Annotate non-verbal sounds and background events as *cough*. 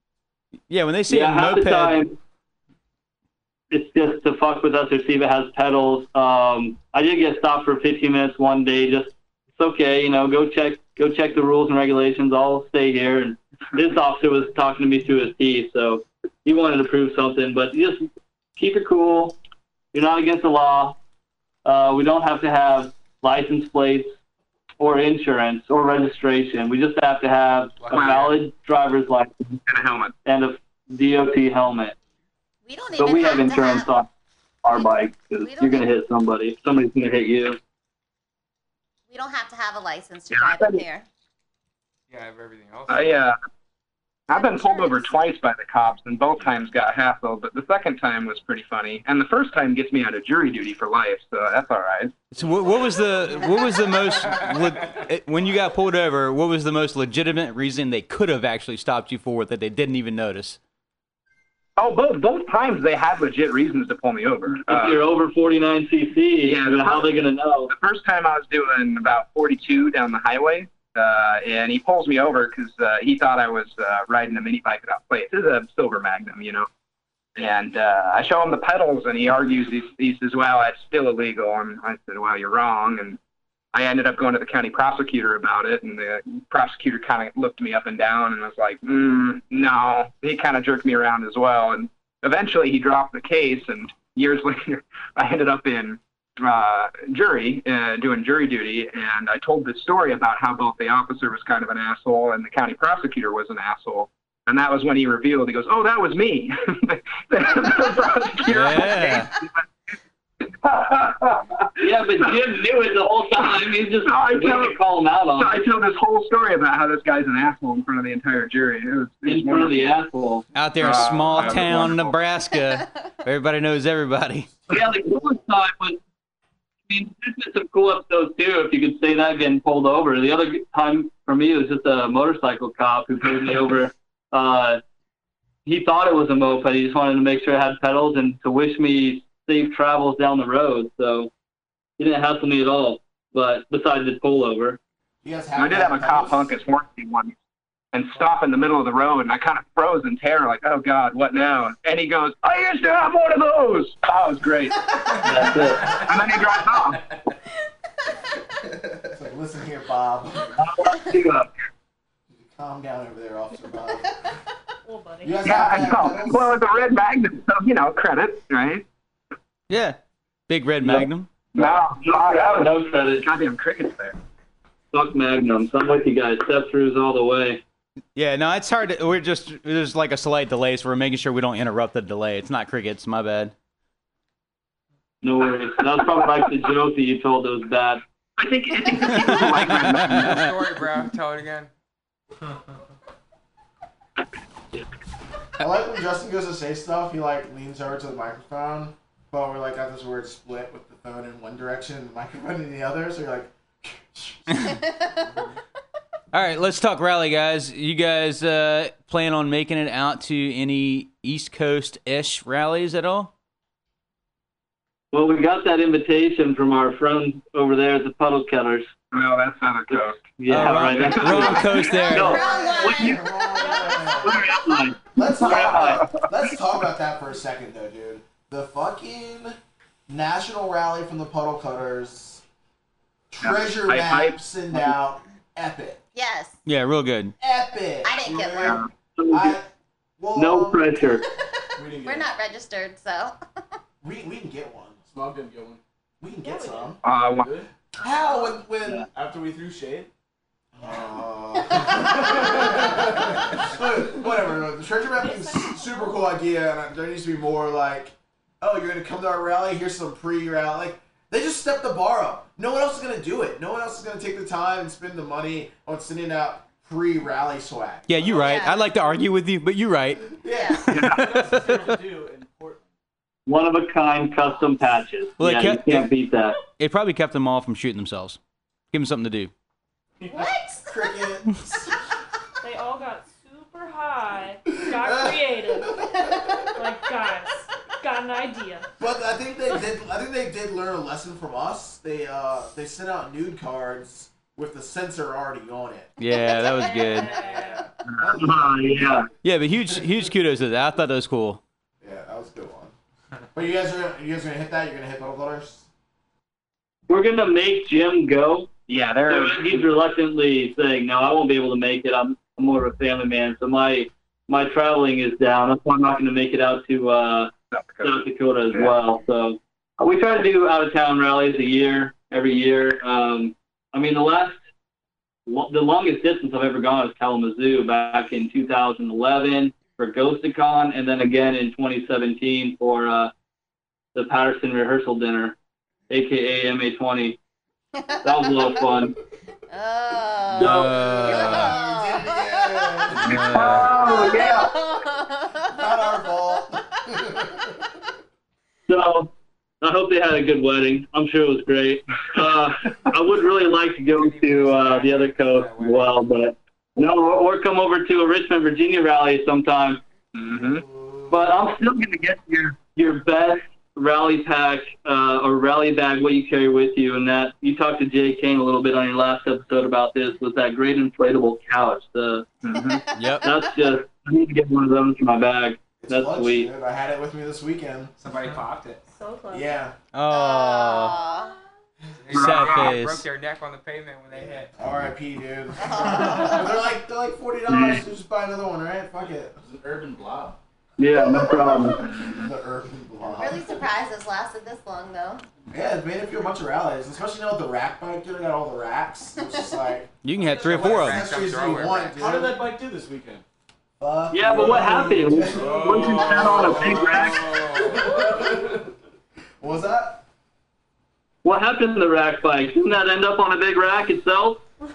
yeah. When they see yeah, a half moped, the time, it's just to fuck with us or see if it has pedals. Um, I did get stopped for 15 minutes one day. Just it's okay, you know. Go check, go check the rules and regulations. I'll stay here. And this officer was talking to me through his teeth, so he wanted to prove something. But just keep it cool. You're not against the law. Uh, we don't have to have license plates or insurance or registration. We just have to have a valid driver's license And a helmet. and a DOT helmet. We don't But even we have, have insurance to have. on our bike because We don't you're going to have- hit somebody. Somebody's going to hit you. We don't have to have a license to Yeah, I drive up here. You gotta have everything else. I, uh, I've been pulled over twice by the cops, and both times got hassled, but the second time was pretty funny. And the first time gets me out of jury duty for life, so that's all right. so what, what was the what was the most le- eh, when you got pulled over? What was the most legitimate reason they could have actually stopped you for that they didn't even notice? Oh, both both times they had legit reasons to pull me over. if you're Uh, over 49 cc, Yeah, yeah, how are they going to know? the first time I was doing about 42 down the highway, uh, and he pulls me over because uh, he thought I was uh, riding a mini bike without plates. This is a silver Magnum, you know. And uh, I show him the pedals, and he argues. He, he says, "Well, that's still illegal." And I said, "Well, you're wrong." And I ended up going to the county prosecutor about it, and the prosecutor kind of looked me up and down and was like, mm, "No." He kind of jerked me around as well, and eventually he dropped the case. And years *laughs* later, I ended up in uh, jury, uh, doing jury duty, and I told this story about how both the officer was kind of an asshole and the county prosecutor was an asshole. And that was when he revealed, he goes, Oh, that was me. *laughs* The- the prosecutor. Yeah. Yeah, but Jim knew it the whole time. He's just No, I we tell- could call him out So I on it tell this whole story about how this guy's an asshole in front of the entire jury. It was, it was in front of the asshole. Out there in Uh, small that was town wonderful. Nebraska, *laughs* everybody knows everybody. Yeah, the coolest time was. I mean, there's been some cool episodes too, if you could say that getting pulled over. The other time for me was just a motorcycle cop who pulled me over. Uh, he thought it was a moped. He just wanted to make sure it had pedals and to wish me safe travels down the road. So he didn't hassle me at all. But besides the pullover, You guys I did have a cop honk his horn at me once and stop in the middle of the road, and I kind of froze in terror, like, oh God, what now? And he goes, I used to have one of those. That was *laughs* great. that's it. *laughs* And then he drives off. It's like, listen here, *laughs* Bob. He, uh, Calm down over there, Officer Bob. Little buddy. You guys Yeah, have I back know. pedals? Well, it's a red magnum, so you know, credit, right? Yeah. Big red magnum. No, no, that was No credit. goddamn crickets there. Fuck Magnum. So I'm with you guys. Step throughs all the way. Yeah, no, it's hard to we're just there's like a slight delay, so we're making sure we don't interrupt the delay. It's not crickets, my bad. No worries. That was probably like the joke that you told those bad I think I think people like red magnum. *laughs* Story, bro. Tell it again. I like when Justin goes to say stuff, he like leans over to the microphone, but we're like got this weird split with the phone in one direction and the microphone in the other, so you're like All right, let's talk rally, guys. You guys uh, plan on making it out to any East Coast ish rallies at all? Well, we got that invitation from our friend over there at the Puddle Cutters. No, that's not a joke. Yeah, Oh, right. wrong, *laughs* That's wrong coast there. No. *laughs* Wrong one. Let's talk about let's talk about that for a second though, dude. The fucking national rally from the puddle cutters. Treasure I- I- maps send out epic. Yes. Yeah, real good. Epic. I didn't get dude. one. I, well, no pressure. We didn't get We're one. not registered, so. We, we can get one. Smog didn't get one. We can get Yeah, we some. Uh, well, Good. How when when After we threw shade. *laughs* Uh, whatever. no, The treasure map is a super cool idea, and there needs to be more like, oh, you're gonna come to our rally. Here's some pre-rally. Like, they just stepped the bar up. No one else is gonna do it. No one else is gonna take the time and spend the money on sending out pre-rally swag. Yeah, you're right. Yeah. I'd like to argue with you, but you're right. Yeah. to do in Portland. One of a kind custom patches. Well, it yeah, kept- you can't beat that. It probably kept them all from shooting themselves. Give them something to do. What? Crickets. *laughs* They all got super high, got creative. like, guys, got an *laughs* idea. But I think they did. I think they did learn a lesson from us. They uh they sent out nude cards with the sensor already on it. Yeah, that was good. Yeah. uh, yeah. Yeah, but huge, huge kudos to that. I thought that was cool. Yeah, that was a good one. But you guys are you guys gonna hit that? You're gonna hit puddle *laughs* cutters? We're going to make Jim go. Yeah, So they're he's reluctantly saying, no, I won't be able to make it. I'm, I'm more of a family man. So my my traveling is down. That's why I'm not going to make it out to uh, South Dakota. South Dakota as Yeah. well. So uh, we try to do out of town rallies a year, every year. Um, I mean, the last, lo- the longest distance I've ever gone is Kalamazoo back in 2011 for GhosticCon, and then again in 2017 for uh, the Patterson Rehearsal Dinner, aka MA20. That was a lot of fun. Oh. No. Uh, Oh. uh, Oh, yeah. Not our fault. *laughs* So I hope they had a good wedding. I'm sure it was great. Uh, I would really like to go to uh, the other coast as well, but no, or, or come over to a Richmond, Virginia rally sometime. hmm Mm-hmm. But I'm still going to get your your best rally pack uh, or rally bag, what you carry with you, and that you talked to Jay Kane a little bit on your last episode about this was that great inflatable couch. The Mm-hmm. yep, that's just I need to get one of those for my bag. That's Clutch, sweet. dude. I had it with me this weekend. Somebody popped it. So close. *laughs* Yeah. *laughs* Oh, They sad broke face. their neck on the pavement when they hit. R.I.P. *laughs* Dude. they're like they're like forty dollars. So just buy another one, right? Fuck it. It's an urban blob. Yeah, no problem. *laughs* The urban blob. *laughs* Really surprised this lasted this long though. Yeah, it made a few bunch of rallies, especially now with the rack bike, dude. I got all the racks. It's just like You can have three or four of them. accessories Throw you away want, racks. dude. How *laughs* did that bike do this weekend? Fuck Oh. Yeah, but what you. happened? Once you sat on a big rack, What was that? what happened to the rack bike? Didn't that end up on a big rack itself?